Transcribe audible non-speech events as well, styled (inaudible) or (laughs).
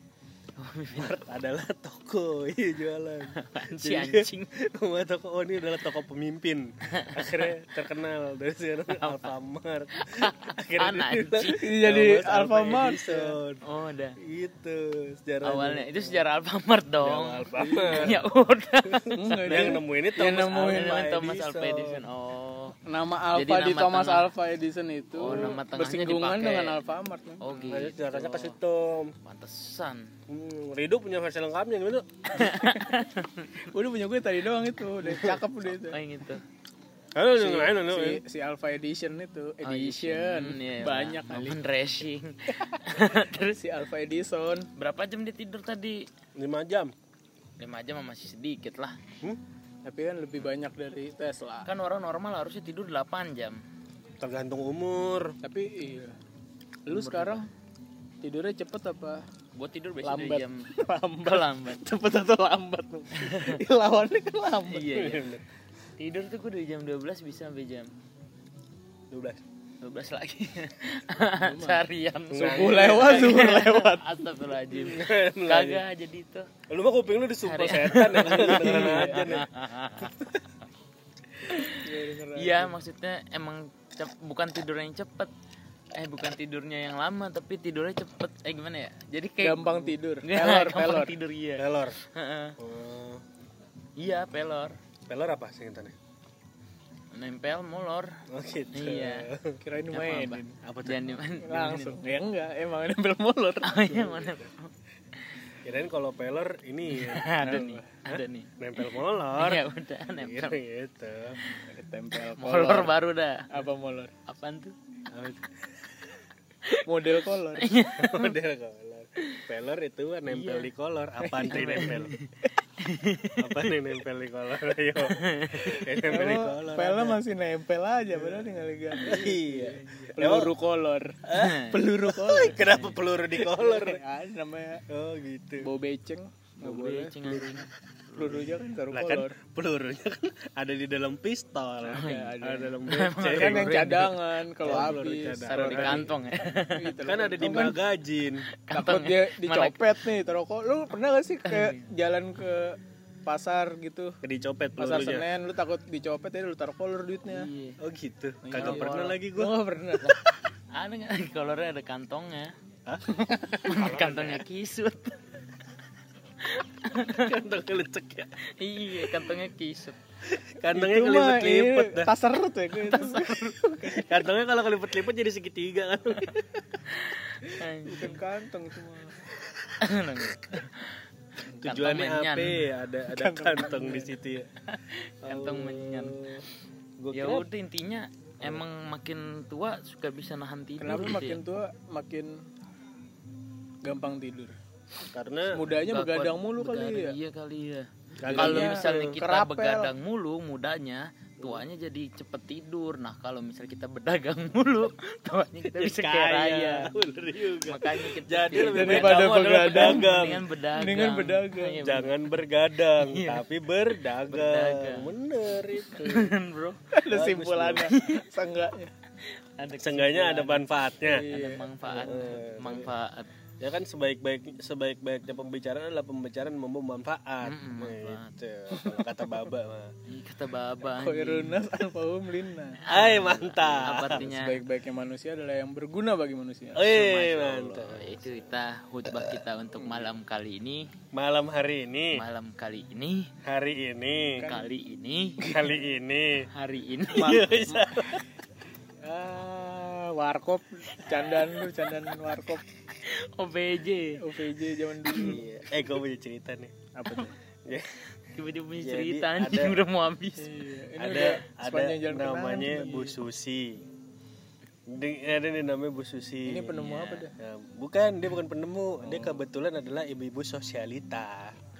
Mart (laughs) adalah toko iya jualan Si anjing. (laughs) nama toko oh ini adalah toko pemimpin akhirnya terkenal dari sana (laughs) Alfamart akhirnya dia bilang, Jadi jadi "Nama Alfamart." Edison." Oh, udah. itu sejarahnya Awalnya itu sejarah Alfamart dong. Yang Alfamart ya udah. Enggak, yang nemuin ini yang Thomas nemuin Alva Thomas. Alva Edison. Oh. Nama Jadi Alfa di nama Thomas tengah. Alva Edison itu Oh, nama bersinggungan dipakai. dengan Alfamart. Man. Oh gitu. Makanya sejarahnya ke situ. Pantesan. Hmm, Rido punya versi lengkapnya gimana? (laughs) Udah punya gue tadi doang itu, udah cakep udah itu. Oh yang itu. Halo, Si, si, si Alpha Edition itu, Oh, Edition, iya, banyak kali. Racing. (laughs) Terus si Alpha Edison, Berapa jam dia tidur tadi? 5 jam. 5 jam masih sedikit lah. Hmm? Tapi kan lebih banyak dari Tesla. Kan orang normal harusnya tidur 8 jam. Tergantung umur. Tapi iya, lu sekarang tidurnya cepet apa Gua tidur biasanya lambat? jam (laughs) lambat. lambat. Cepet atau lambat? (laughs) Lawannya kan lambat. Iya, iya. Tidur tuh gue dari jam 12 bisa sampai jam 12. 12 lagi. Seharian. Subuh lewat, zuhur lewat. Astagfirullahaladzim. Kagak. Jadi itu. Lu mah kuping lu disumpah setan ya. (laughs) Dengeran aja nih. Iya, maksudnya emang cep- bukan tidur yang cepet. Eh, bukan tidurnya yang lama, tapi tidurnya cepet. Eh, gimana ya? Jadi kayak Gampang tidur. Pelor, gampang pelor. tidur iya. Pelor. Heeh. Oh. Iya, pelor. Pelor apa singkatannya? Nempel molor. Oh gitu. Iya. Kirain Apa, mainin. Apa tuh? Jangan dimain. Langsung. Ya enggak, emang nempel molor. Oh iya, mana? Kirain kalau pelor ini (laughs) ada nih, ada nih. nempel molor. Ya udah, Iya nempel. gitu. Tempel Molor baru dah. Apa molor? Apaan tuh? (laughs) Model kolor. (laughs) Model kolor. Pelor itu nempel Iya. di kolor. Apaan tuh nempel? Apa nih nempel di kolor? (laughs) Ayo. Nempel di kolor. Pelnya masih nempel aja, padahal tinggal ganti. Iya. Peluru kolor. Peluru (laughs) kolor. Kenapa peluru di kolor? Ada namanya Oh gitu. bau beceng. Nggak boleh. Anjing. Pelurunya kan taruh kan kolor. pelurunya kan ada di dalam pistol. iya. Ada dalam Kan beceng. yang cadangan kalau Oh, peluru habis. Taruh di kantong ya. Gitu Kan ada di Kan bagajin. Takut Kantong dia ya. dicopet nih taruh kolor. Lu pernah gak sih kayak jalan ke pasar gitu? Dicopet Pasar pelurunya. Senen lu takut dicopet ya lu taruh kolor duitnya. Iya. Oh gitu. Iya, Kagak pernah kolor. lagi Gua nggak pernah. Ada nggak kolornya ada kantongnya? Hah? (laughs) kantongnya kisut. Kantongnya lecek ya. iya, kantongnya kisut. Kantongnya kelipet-lipet ini dah. tas serut ya gue. (laughs) Kantongnya kalau kelipet-lipet jadi segitiga kan. Bukan kantong itu mah. Tujuannya menyan. apa? Ada ada kantong di situ ya. Kantong menyan. Gue Ya udah intinya emang makin tua suka bisa nahan tidur Kenapa gitu makin ya. tua makin gampang tidur? Karena Mudanya begadang mulu kali begadang. ya. Iya kali ya. Kalau iya. misalnya kita Kerapel. begadang mulu mudanya, tuanya jadi cepet tidur. Nah, kalau misalnya kita berdagang (laughs) mulu, tuanya kita bisa raya. (laughs) Juga. Makanya kita Jadi lebih Daripada adalah begadang. mendingan berdagang. Mendingan berdagang. Iya, Jangan bergadang, Iya. tapi berdagang. Berdagang. Bener itu. (laughs) Bro. Ada simpulannya. Seenggaknya. Ada Seenggaknya ada manfaatnya. ada manfaat. Eh, Manfaat. Ya kan sebaik-baik sebaik-baiknya pembicaraan adalah pembicaraan yang membawa manfaat. Itu. Kalau kata Baba mah. (laughs) Kata baba. Koirunas alfahum lina. Hai Apa mantap. artinya? Sebaik-baiknya manusia adalah yang berguna bagi manusia. Eh mantap. Itu kita khutbah kita untuk malam kali ini. Malam hari ini, Malam kali ini, hari ini, kali ini, kali ini. hari ini. (laughs) Iya, bisa. Ah, warkop, candaan lu, candaan warkop, OBJ. OVJ zaman dulu. Iya. Eh gue punya cerita nih. Apa tuh? (laughs) Ya, Tiba-tiba punya Jadi cerita ada- anjing udah mau habis. Iya, ini ada ada namanya Kenangan. Bu Susi. Di- ada nih namanya Bu Susi. Ini penemu Iya. apa dah? Nah, bukan dia bukan penemu, dia kebetulan adalah ibu-ibu sosialita.